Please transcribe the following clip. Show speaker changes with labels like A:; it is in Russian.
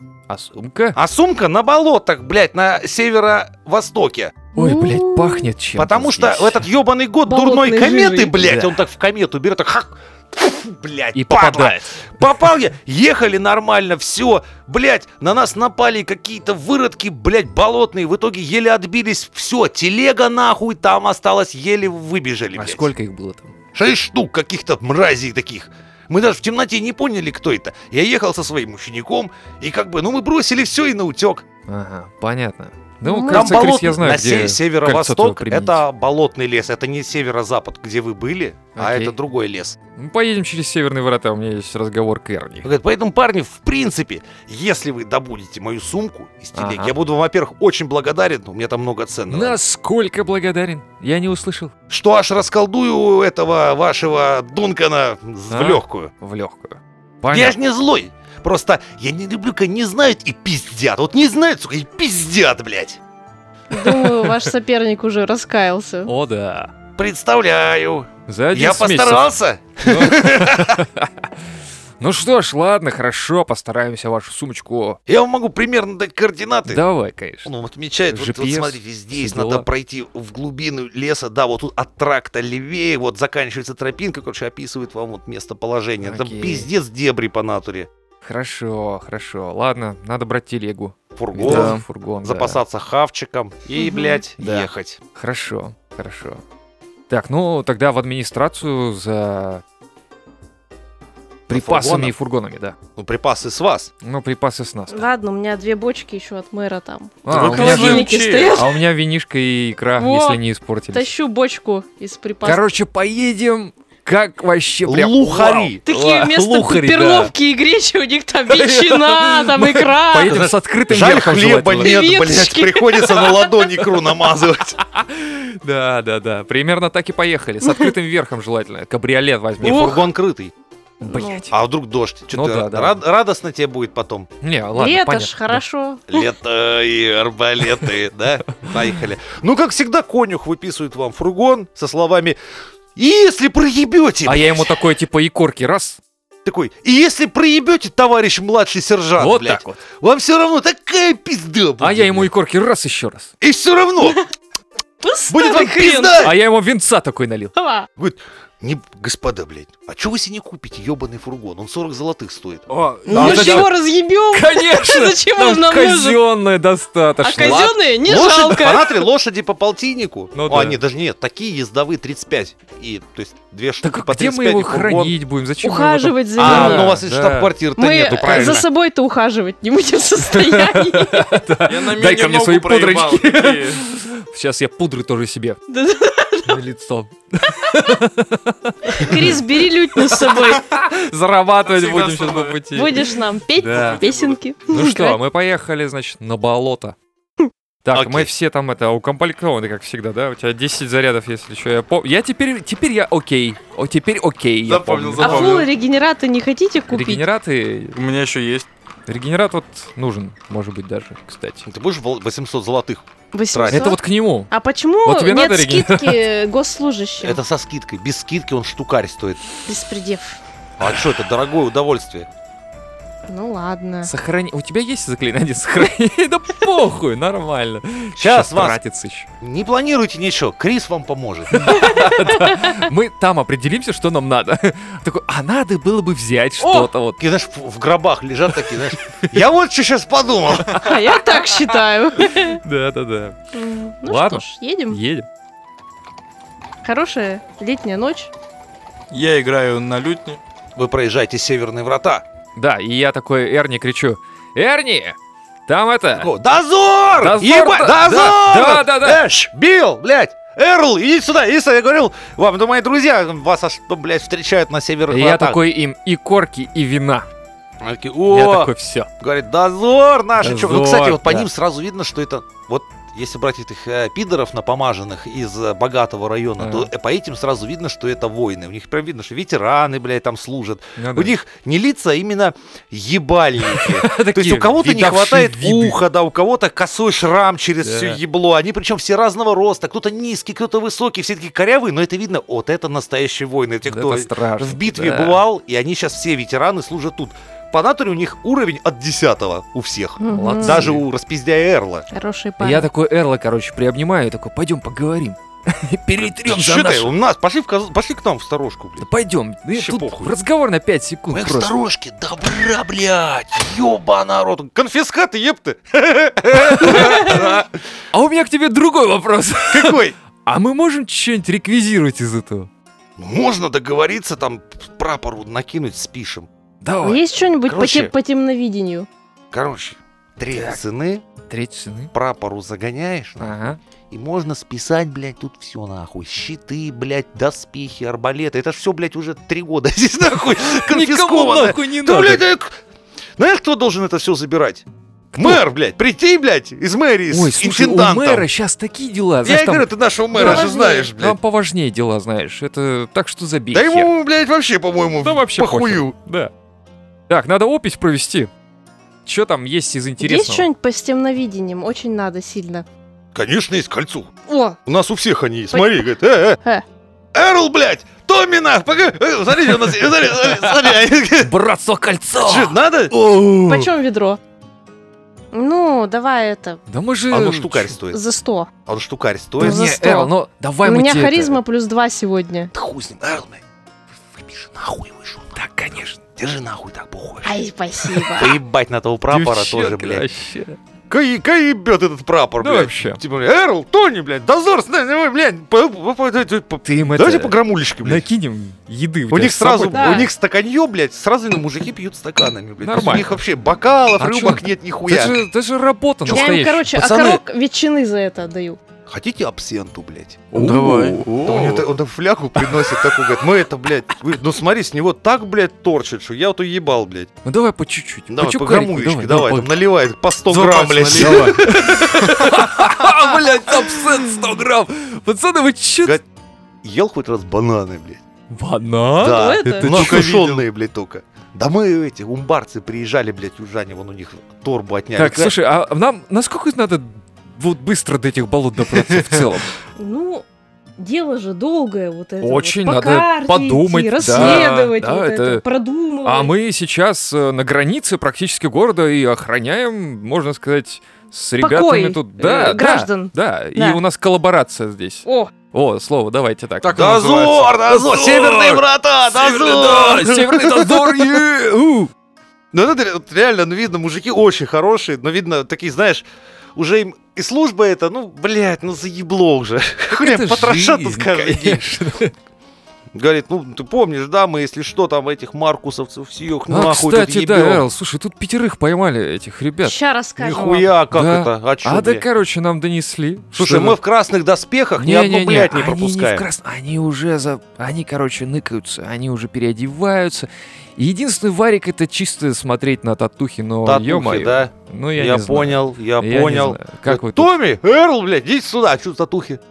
A: А сумка?
B: А сумка на болотах, блядь, на северо-востоке.
A: Ой,
C: Ну,
A: блядь, пахнет чем-то
B: Потому что
A: здесь.
B: в этот ебаный год
C: Болотной
B: дурной кометы,
C: жижей.
B: блядь,
A: Да.
B: он так в комету берет, так хак, пф, блядь,
A: И
B: падла.
A: попадает.
B: Попал я, ехали нормально, все, блядь, на нас напали какие-то выродки, блядь, болотные, в итоге еле отбились, все, телега нахуй там осталась, еле выбежали,
A: А
B: блядь.
A: сколько их было там?
B: Шесть штук каких-то мразей таких. Мы даже в темноте не поняли, кто это. Я ехал со своим учеником, и как бы, ну мы бросили все и наутек.
A: Ага, понятно.
C: Ну,
A: Ну,
B: Там
A: кажется, Крис,
B: болот
A: я знаю,
B: на се-
A: где кольцо-то
B: северо-восток,
A: применить.
B: это болотный лес, это не северо-запад, где вы были, а
A: Окей.
B: это другой лес.
A: Ну, поедем через Северные ворота, у меня есть разговор к Эрни.
B: Он говорит, поэтому, парни, в принципе, если вы добудете мою сумку из телеги,
A: Ага.
B: я буду вам, во-первых, очень благодарен, у меня там много ценного,
A: Насколько благодарен? Я не услышал.
B: что аж расколдую этого вашего Дункана в
A: А?
B: легкую.
A: В легкую.
B: Я же не злой, просто я не люблю, когда не знают и пиздят. Вот не знают, сука, и пиздят, блядь.
C: Думаю, ваш соперник уже раскаялся.
A: О, да.
B: Представляю.
A: За
B: я
A: 11 месяцев.
B: постарался.
A: Ну что ж, ладно, хорошо, постараемся вашу сумочку.
B: Я вам могу примерно дать координаты.
A: Давай, конечно.
B: Ну, Он вам отмечает, вот, вот
A: GPS,
B: смотрите, здесь
A: все дела.
B: надо пройти в глубину леса, да, вот тут от тракта левее, вот заканчивается тропинка, короче, описывает вам вот местоположение. Там
A: Окей.
B: пиздец дебри по натуре.
A: Хорошо, хорошо. Ладно, надо брать телегу.
B: Фургон,
A: Да, фургон. да.
B: запасаться хавчиком и,
C: Мгм.
B: блядь,
A: Да.
B: ехать.
A: Хорошо, хорошо. Так, ну тогда в администрацию за припасами и фургонами, да.
B: Ну, припасы с вас.
A: Ну, припасы с нас.
C: Ладно, у меня две бочки еще от мэра там.
A: А,
D: Вы
A: у меня же-
C: Холодильники стоят.
A: а у меня винишка и икра,
C: Во.
A: если не испортились.
C: Тащу бочку из припасов.
A: Короче, поедем. Как вообще прям.
B: Лухари.
C: Такие
A: Ла-
C: вместо
A: а, лухари, да.
C: перловки и гречи у них там ветчина, там
A: Вау.
C: икра.
A: Поедем с открытым
B: Жаль,
A: верхом
B: хлеба
A: желательно.
B: нет, блядь,
C: Креветочки.
B: приходится на ладони икру намазывать.
A: Да, да, да. Примерно так и поехали. С открытым верхом желательно. Кабриолет
B: И
A: возьмем.
B: фургон крытый.
A: Блять.
B: А вдруг дождь? Чё
A: Ну
B: ты,
A: да, да.
B: рад- радостно тебе будет потом.
A: Не, ладно,
C: Лето
A: понятно.
C: ж, хорошо.
B: Лето и арбалеты, да? Поехали. Ну, как всегда, конюх выписывает вам фургон со словами «Если проебете!»
A: А я ему такое, типа, и корки раз.
B: такой «И если проебете, товарищ младший сержант,
A: вот
B: блядь,
A: так вот.
B: вам все равно такая пизда будет,
A: А я ему и
B: блядь.
A: корки раз еще раз.
B: И все равно
C: Ну, старый
B: будет вам
C: хрен.
B: пизда!»
A: А я ему венца такой налил.
C: Ха.
B: Не, господа, блядь, а чего вы себе не купите ебаный фургон? Он 40 золотых стоит.
A: О,
C: Ну мы ж его разъебем,
A: Конечно!
C: Зачем
A: нам
C: он нам нужен?
A: казенное
C: а
A: достаточно.
C: казенные не
B: Лошадь-
C: жалко.
B: Понатри, лошади по полтиннику.
A: Ну
B: Ну,
A: да.
B: а, нет, даже нет, такие ездовые 35. И, то есть, две штуки
A: Так а
B: по
A: где мы
B: 35
A: его
B: и фургон.
A: хранить будем? Зачем мы его там-
C: Ухаживать за
B: А,
A: Да,
B: ну у
C: ним.
B: вас и
A: да. ну,
B: штаб-квартиры-то
C: Мы
B: нету,
C: э,
B: правильно.
C: за собой-то ухаживать не будем в состоянии.
D: Я на
A: Дай ко мне
D: ногу
A: свои
D: проебал,
A: пудрочки.
D: такие.
A: Сейчас я пудры тоже себе
C: Да-да.
A: на лицо.
C: Крис, бери лютню с собой.
A: Зарабатывать
D: Всегда
A: будем
D: с
A: сейчас по
D: собой.
A: пути.
C: Будешь нам петь
A: Да.
C: песенки.
A: Ну что,
C: Играть.
A: мы поехали, значит, на болото. Так,
B: Окей.
A: мы все там это укомплектованы, как всегда, да? У тебя 10 зарядов, если что. Я пом... Я теперь, теперь я окей. О, теперь окей. я
D: Запомнил,
A: помню.
C: А
D: запомнил.
C: фулы регенераты не хотите А купить?
A: Регенераты...
D: У меня еще есть.
A: Регенерат вот нужен, может быть, даже, кстати.
B: Ты будешь вол- 800 золотых?
C: 800?
A: Это вот к нему.
C: А почему
A: Вот тебе
C: нет
A: надо регенерат?
C: скидки госслужащим?
B: Это со скидкой. Без скидки он штукарь стоит.
C: Беспредев.
B: А что, это дорогое удовольствие.
C: Ну ладно.
A: Сохрани... У тебя есть заклинание сохранения? Да похуй, нормально.
B: Сейчас
A: Чё
B: вас-
A: тратиться ещё?
B: Не планируйте ничего, Крис вам поможет.
A: Мы там определимся, что нам надо. Такой, а надо было бы взять что-то вот.
B: Такие, знаешь, в в гробах лежат такие, знаешь. Я вот что сейчас подумал.
C: А я так считаю.
A: Да-да-да.
C: Ну
A: Ладно.
C: что ж, едем.
A: Едем.
C: Хорошая летняя ночь.
D: Я играю на лютне.
B: Вы проезжаете северные врата.
A: Да, и я такой Эрни кричу, Эрни, там это...
B: Такого, Дозор!
A: Дозор!
B: Еба-
A: Да, да,
B: Дозор!
A: да, да.
B: Эш, Билл, блядь! Эрл, иди сюда, иди сюда, я говорил вам, это мои друзья, вас, аж, блядь, встречают на северных
A: И я
B: вратах.
A: такой им и корки, и вина.
B: Они такие,
A: Я
B: «О,
A: такой, все.
B: Говорит, дозор наши. чё». Ну,
A: Дозор,
B: кстати, вот по
A: да.
B: ним сразу видно, что это вот Если брать этих э, пидоров напомаженных из э, богатого района, то э, по этим сразу видно, что это воины. У них прям видно, что ветераны, блядь, там служат.
A: Ну да.
B: У них не лица, а именно ебальники. То есть
A: Такие
B: у кого-то не
A: видавшие
B: хватает
A: виды.
B: уха, да, у кого-то косой шрам через
A: Да.
B: все ебло. Они причем все разного роста. Кто-то низкий, кто-то высокий, все такие корявые, но это видно, вот это настоящие воины. Те,
A: Вот
B: кто
A: это страшно,
B: в битве
A: да.
B: бывал, и они сейчас все ветераны служат тут. По натуре у них уровень от 10 у всех.
A: Молодцы.
B: Даже у распиздяя Эрла.
C: Хорошие парни.
A: Я такой Эрла, короче, приобнимаю, и такой, пойдем поговорим. Перетрем за
B: Что ты?
A: нашу.
B: У нас пошли, в коз- пошли к нам в сторожку, блядь.
A: Да Пойдем. Ну, я
B: Вообще
A: тут
B: похуй.
A: разговор на 5 секунд
B: Мы в
A: просто.
B: сторожке добра, блядь, ёба народ. Конфискаты, епты.
A: А у меня к тебе другой вопрос.
B: Какой?
A: А мы можем что-нибудь реквизировать из этого?
B: Можно договориться, там прапору накинуть, спишем.
C: А
A: Давай.
C: Есть что-нибудь по,
B: Короче.
C: тем- по темновидению?
B: Короче, три
A: Так.
B: цены,
A: Треть цены.
B: прапору загоняешь,
A: Ага.
B: и можно списать, блядь, тут все нахуй. Щиты, блядь, доспехи, арбалеты. Это все, блядь, уже три года здесь нахуй
A: Никому
B: конфисковано.
A: нахуй не
B: Да,
A: надо.
B: блядь, э, к- знаешь, кто должен это все забирать? Мэр, блядь, прийти, блядь, из мэрии,
A: Ой,
B: с
A: слушай, у мэра
B: интендантом.
A: сейчас такие дела.
B: Я
A: знаешь,
B: и
A: там-
B: говорю, ты нашего мэра же
C: Важнее.
B: знаешь,
A: Там
B: блядь.
A: поважнее дела, знаешь. Это так что забей.
B: Да
A: хер.
B: ему, блядь, вообще, по-моему,
A: Да вообще
B: похую.
A: Да. Так, надо опись провести. Что там есть из
C: Есть
A: интересного?
C: что-нибудь по с темновидением? Очень надо сильно.
B: Конечно, есть кольцо.
C: О,
B: У нас у всех они есть.
C: Пон-
B: Смотри, говорит, э, э.
C: Э.
B: Эрл, блядь, Томина, пока, э, смотрите, у нас, э, смотри, смотри, смотри, а я говорю,
A: Братство кольцо!
B: «Чё, надо?
C: почем ведро? Ну, давай это,
A: Да мы же...
B: Оно штукарь стоит.
C: за 100.
B: Он А штукарь
A: Не,
C: Ну,
B: стоит.
C: за сто.
A: Эрл, ну давай
C: У
A: мы
C: меня
A: тебе это-
C: харизма плюс 2 сегодня.
B: Да хуй с ним, Эрл, блядь. Выпиши нахуй его еще.
A: Так, конечно.
B: Держи нахуй так, похуй.
C: Ай, спасибо.
B: Поебать на того прапора тоже,
A: Девчонка,
B: блядь.
A: вообще.
B: Каебет этот прапор,
A: Да
B: блядь.
A: вообще.
B: Типа, Эрл, Тони, блядь, дозор, с нами, блядь. по- по- по- по-
A: Ты им
B: Давайте
A: это,
B: по грамулечке, блядь.
A: Накинем еды.
B: У
A: тебя
B: них
A: с собой.
B: сразу,
C: Да.
B: у них стаканье, блядь, сразу на мужики пьют стаканами, блядь. То есть У
A: Нормально.
B: них вообще бокалов,
A: А чё?
B: рюмок нет нихуя.
A: Это же, это же работа
C: Я им,
A: настоящая.
C: короче,
B: Пацаны.
C: окорок ветчины за это отдаю.
B: Хотите абсенту, блядь?
A: О,
D: Давай.
B: Да он, это, он это флягу приносит такую, говорит, мы это, блядь, вы- ну смотри, с него так, блядь, торчит, что я вот уебал, блядь.
A: Ну давай по чуть-чуть. ну
B: Давай, по
A: чукарику,
B: грамулечке, давай, там
A: по-
B: наливает по 100
D: За
B: грамм,
D: пальцы
B: блядь.
D: налей.
B: Давай.
A: А, блядь, абсент 100 грамм. Пацаны, вы
B: Га-
A: че?
B: Ел хоть раз бананы, блядь.
A: Банан?
B: Да,
C: А это?
B: это
D: Ну, только
B: сушеные, блядь, только. Да мы эти, умбарцы приезжали, блядь, южане, вон у них торбу отняли.
A: Так, слушай, а нам насколько надо вот быстро до этих болот добраться в целом?
C: Ну, дело же долгое вот это.
A: Очень
C: вот. По
A: надо
C: карте
A: подумать,
C: идти,
A: да,
C: расследовать,
A: да,
C: вот это,
A: это-
C: продумывать.
A: А мы сейчас э, на границе практически города и охраняем, можно сказать, с ребятами
C: Покой,
A: тут.
C: э,
A: Да, да,
C: граждан.
A: Да, и
C: Да.
A: у нас коллаборация здесь.
C: О,
A: О, слово, давайте так.
D: Так, оно
B: Дозор, дозор,
A: Дозор!
B: северные врата, дозор!
A: Северный, да, северный дозор! е, у.
B: Ну, это вот реально, ну, видно, мужики очень хорошие, но видно, такие, знаешь, уже им и служба это, ну, блядь, ну заебло уже. Хрен
A: Это
B: потрошат тут
A: жизнь,
B: каждый день.
A: конечно.
B: Говорит, ну, ты помнишь, да, мы, если что, там этих маркусовцев всех
A: А,
B: нахуй тут
A: кстати, да,
B: ебём».
A: Эрл, слушай, тут пятерых поймали этих ребят.
C: ща расскажем вам.
B: Нихуя, как
A: Да.
B: это? А чё,
A: А, да,
B: блядь?
A: короче, нам донесли.
B: Слушай,
A: что-
B: мы в красных доспехах ни одну, блядь, не
A: они в
B: пропускаем.
A: крас- Они уже за... Они, короче, ныкаются, они уже переодеваются. И единственный варик это чисто смотреть на татухи, но
B: Татухи,
A: ё-моё.
B: да?
A: Ну, я,
B: Я
A: не знаю.
B: понял, я
A: Я не
B: понял.
A: знаю. Как вы тут?
B: Томми, Эрл, блядь, иди сюда, что татухи?